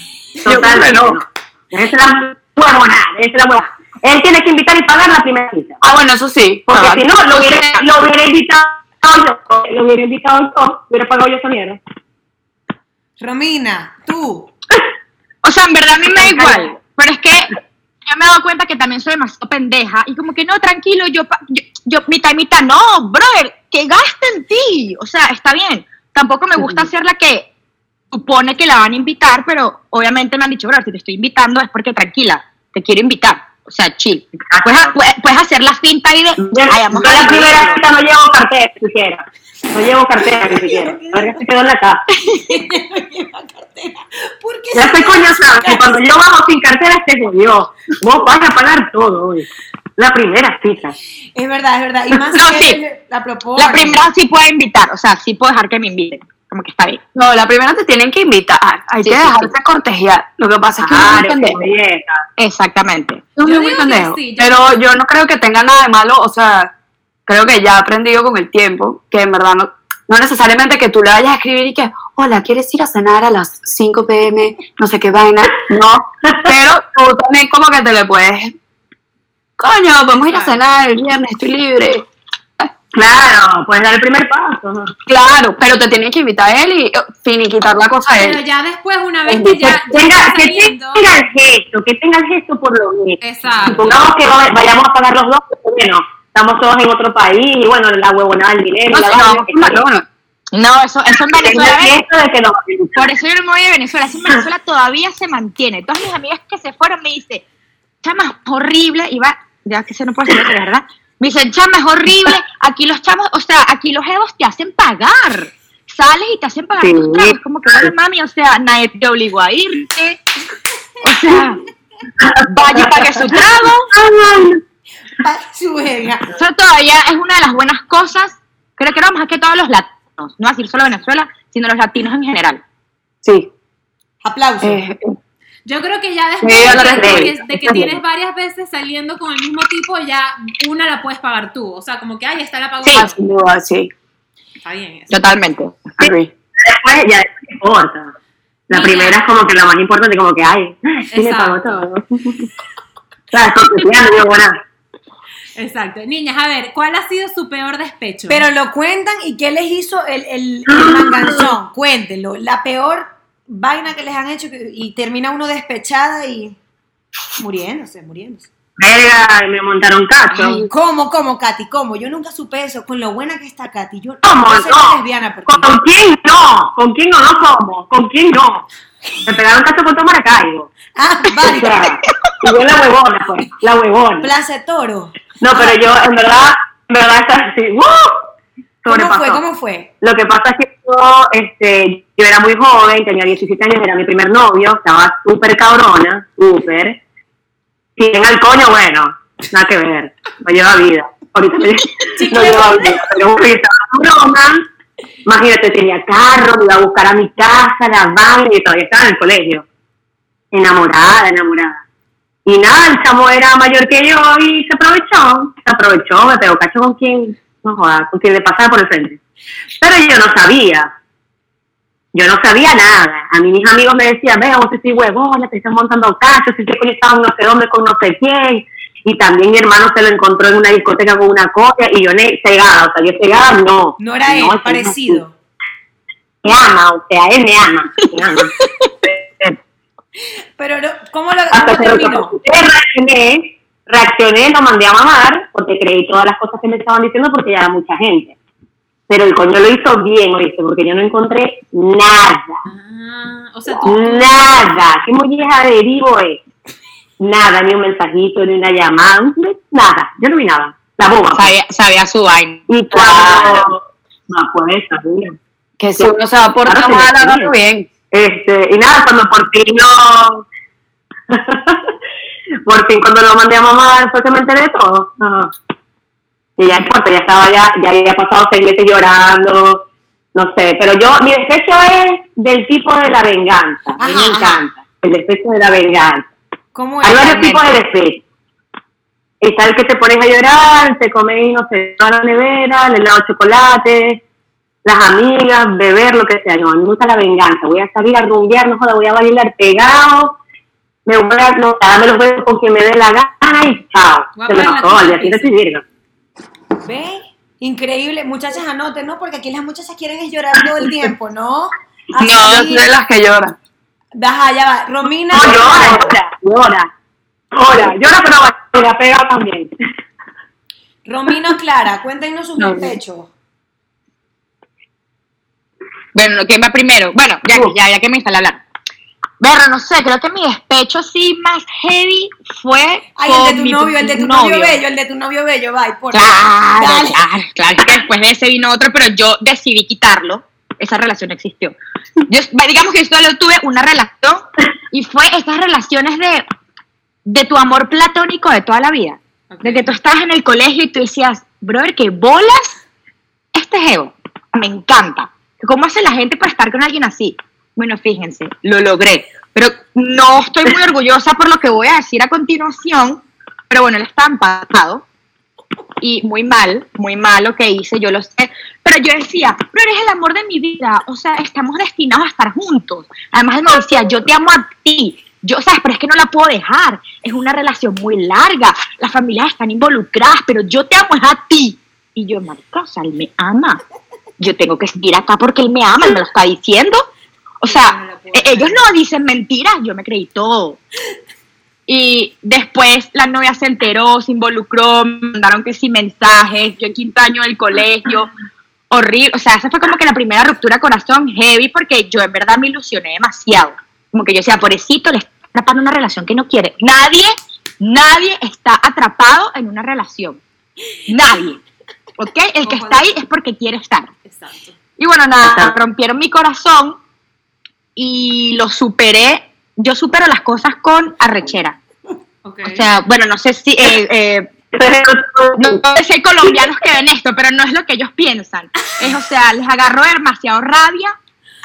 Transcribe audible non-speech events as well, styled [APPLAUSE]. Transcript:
Creo Totalmente. no. es la huevona. Esa es la huevona. Él tiene que invitar y pagar la primera cita. Ah, bueno, eso sí. Porque Ah, si no, lo hubiera, lo hubiera invitado yo. Lo hubiera invitado yo. Hubiera pagado yo esa mierda. Romina, tú. [LAUGHS] O sea, en verdad a mí me da igual. Pero es que yo me he dado cuenta que también soy demasiado pendeja. Y como que no, tranquilo, yo, yo, yo mitad y mitad. No, brother, que gaste en ti. O sea, está bien. Tampoco me gusta ser la que supone que la van a invitar, pero obviamente me han dicho, brother, si te estoy invitando es porque tranquila, te quiero invitar. O sea, chill. Puedes, puedes- hacer la finta ahí de, Yo, ay, vamos yo a la primera cita no llevo cartera ni siquiera. No llevo cartera ni siquiera. A ver, se quedó en la casa. ¿Por qué Ya se estoy coño, que cuando yo bajo sin cartera se jodió. Vos vas a pagar todo hoy. La primera cita. Es verdad, es verdad. Y más No, si sí. la propone. La primera sí puede invitar, o sea, sí puedo dejar que me inviten. Como que está bien. No, la primera te tienen que invitar. Hay Sí, que sí, dejarse cortejar. Lo que pasa es que uno es muy pendejo. Exactamente. Yo Yo soy muy pendejo. sí, yo- Pero yo no creo que tenga nada de malo. O sea, creo que ya he aprendido con el tiempo que en verdad no, no necesariamente que tú le vayas a escribir y que, hola, ¿quieres ir a cenar a las 5 pm? No sé qué vaina. No. Pero tú también como que te le puedes. Coño, podemos ir a cenar el viernes, estoy libre. Claro, puedes dar el primer paso. ¿no? Claro, pero te tienen que invitar a él y eh, finiquitar la cosa a Pero él. ya después, una vez que ya, ya Tenga, está que saliendo. tenga el gesto, que tenga el gesto por lo menos. Exacto. Supongamos que va- vayamos a pagar los dos, pues, bueno, estamos todos en otro país y bueno, la huevonada del dinero. No, la no, vamos que con McDonald's. No, eso, eso en Venezuela de que Por eso yo no me voy de Venezuela. Eso en Venezuela todavía se mantiene. Todas mis amigas que se fueron me dicen, chama, es horrible. Y va, ya que se no puede ser de verdad. Me dicen, chama, es horrible. Aquí los chamos, o sea, aquí los evos te hacen pagar. Sales y te hacen pagar Sí. tus tragos. Como que, bueno, mami, o sea, nadie te obligó a irte. O sea, vaya y pague su trago. Eso todavía es una de las buenas cosas. Creo que no más que todos los latinos. No decir solo Venezuela, sino los latinos en general. Sí. Aplausos. Eh, Yo creo que ya después Sí, de, que, de que está tienes bien. varias veces saliendo con el mismo tipo, ya una la puedes pagar tú. O sea, como que, ay, está la pago Sí. sin duda, sí. Está bien eso. Totalmente. Agree. Después ya no importa. La primera es como que la más importante, como que, ay, sí me pagó Exacto. todo. [LAUGHS] Claro, yo, bueno. Exacto. Niñas, a ver, ¿cuál ha sido su peor despecho? Pero lo cuentan y qué les hizo el, el, el [GASPS] manganzón. Cuéntenlo. La peor vaina que les han hecho y termina uno despechada y muriéndose, muriéndose. Verga, me montaron cacho. ¿Cómo, cómo, Katy? ¿Cómo? Yo nunca supe eso. Con lo buena que está Katy. Yo ¿Cómo no soy no? lesbiana. ¿Con quién no? ¿Con quién no? No como. ¿Con quién no? Me pegaron cacho tomar Maracaibo. Ah, O vale. sea, y yo la huevona, pues. La huevona. Plaza de Toro. No, pero yo, en verdad, en verdad, está así. ¡uh! ¿Cómo Sobrepasó. fue? ¿Cómo fue? Lo que pasa es que yo, este, yo era muy joven, tenía 17 años, era mi primer novio, estaba súper cabrona, súper. Si en el coño, bueno, nada que ver, no lleva vida. Ahorita no, [LAUGHS] no lleva vida, pero cabrona. Imagínate, tenía carro, me iba a buscar a mi casa, la vaina, y todavía estaba en el colegio. Enamorada, enamorada. Y nada, el chamo era mayor que yo y se aprovechó, se aprovechó, me pegó cacho con quien, no jodas, con quien le pasaba por el frente. Pero yo no sabía, yo no sabía nada. A mí mis amigos me decían, vea, vos estoy huevona, te estás montando cachos, si te conectado no sé dónde con no sé quién. Y también mi hermano se lo encontró en una discoteca con una copia y yo ne cegada, o sea, yo cegada no. No era él, no parecido. Me ama, o sea, él me ama. Me ama. [LAUGHS] Pero, no- ¿cómo lo cómo terminó? capturé, reaccioné, lo mandé a mamar, porque creí todas las cosas que me estaban diciendo porque ya era mucha gente. Pero el coño lo hizo bien, ¿oíste? Porque yo no encontré nada. Ah, o sea, tú. Nada. ¿Qué molleja de vivo es? Nada, ni un mensajito, ni una llamada, nada. Yo no vi nada. La boba. Sabía, sabía su vaina. Y cuando... No, pues sabía. Que si uno se va portar Claro, mal, sí, sí. hágalo bien. Este, y nada, cuando por fin lo... [LAUGHS] por fin cuando lo mandé a mamá, después que me enteré de todo. No. Y ya importa, ya estaba ya, ya había pasado seis meses llorando, no sé. Pero yo, mi despecho es del tipo de la venganza. A mí me encanta. El despecho de la venganza. ¿Cómo Hay varios tipos de despecho. Está el que te pones a llorar, te comes, no sé, toda la nevera, el helado de chocolate, las amigas, beber, lo que sea. No, a me gusta la venganza. Voy a salir a rumbear, no joda, voy a bailar pegado, me voy a no, darme los besos con quien me dé la gana y chao. Se me pasó, al día virgo. ¿Ve? Increíble. Muchachas, anoten, ¿no? Porque aquí las muchachas quieren es llorar todo el tiempo, ¿no? [LAUGHS] No, yo soy de las que lloran. Ajá, ya va. Romina. No, llora, llora, llora. Llora, llora, pero baila pegado también. Romina Clara, cuéntenos sus No. Bueno, ¿quién va primero? Bueno, ya, que- ya, ya que me instalé a Berro, no sé, creo que mi despecho así más heavy fue. Ay, el de tu mi novio, el de tu novio, bello, el de tu novio bello, bye, por Claro, Dale. claro, claro. Que después de ese vino otro, pero yo decidí quitarlo. Esa relación no existió. Yo, digamos que yo solo tuve una relación y fue estas relaciones de, de tu amor platónico de toda la vida. Ok. De que tú estabas en el colegio y tú decías, brother, que bolas este geo. Me encanta. ¿Cómo hace la gente para estar con alguien así? Bueno, fíjense, lo logré. Pero no estoy muy orgullosa por lo que voy a decir a continuación. Pero bueno, él está empatado. Y muy mal, muy mal lo que hice, yo lo sé. Pero yo decía, pero eres el amor de mi vida. O sea, estamos destinados a estar juntos. Además, él me decía, yo te amo a ti. Yo, sabes, pero es que no la puedo dejar. Es una relación muy larga. Las familias están involucradas, pero yo te amo a ti. Y yo, marica, o sea, él me ama. Yo tengo que seguir acá porque él me ama, él me lo está diciendo. O sea, e- ellos no dicen mentiras, yo me creí todo. Y después la novia se enteró, se involucró, me mandaron que sí mensajes, yo en quinto año del colegio, horrible. O sea, esa fue como que la primera ruptura de corazón heavy porque yo en verdad me ilusioné demasiado. Como que yo decía, pobrecito, le está atrapando una relación que no quiere. Nadie, nadie está atrapado en una relación. Nadie. ¿Ok? El que está ahí es porque quiere estar. Exacto. Y bueno, nada, rompieron mi corazón y lo superé. Yo supero las cosas con arrechera. O sea, bueno, no sé si, eh, eh, no, no sé si hay colombianos que ven esto, pero no es lo que ellos piensan. Es, o sea, les agarro demasiado rabia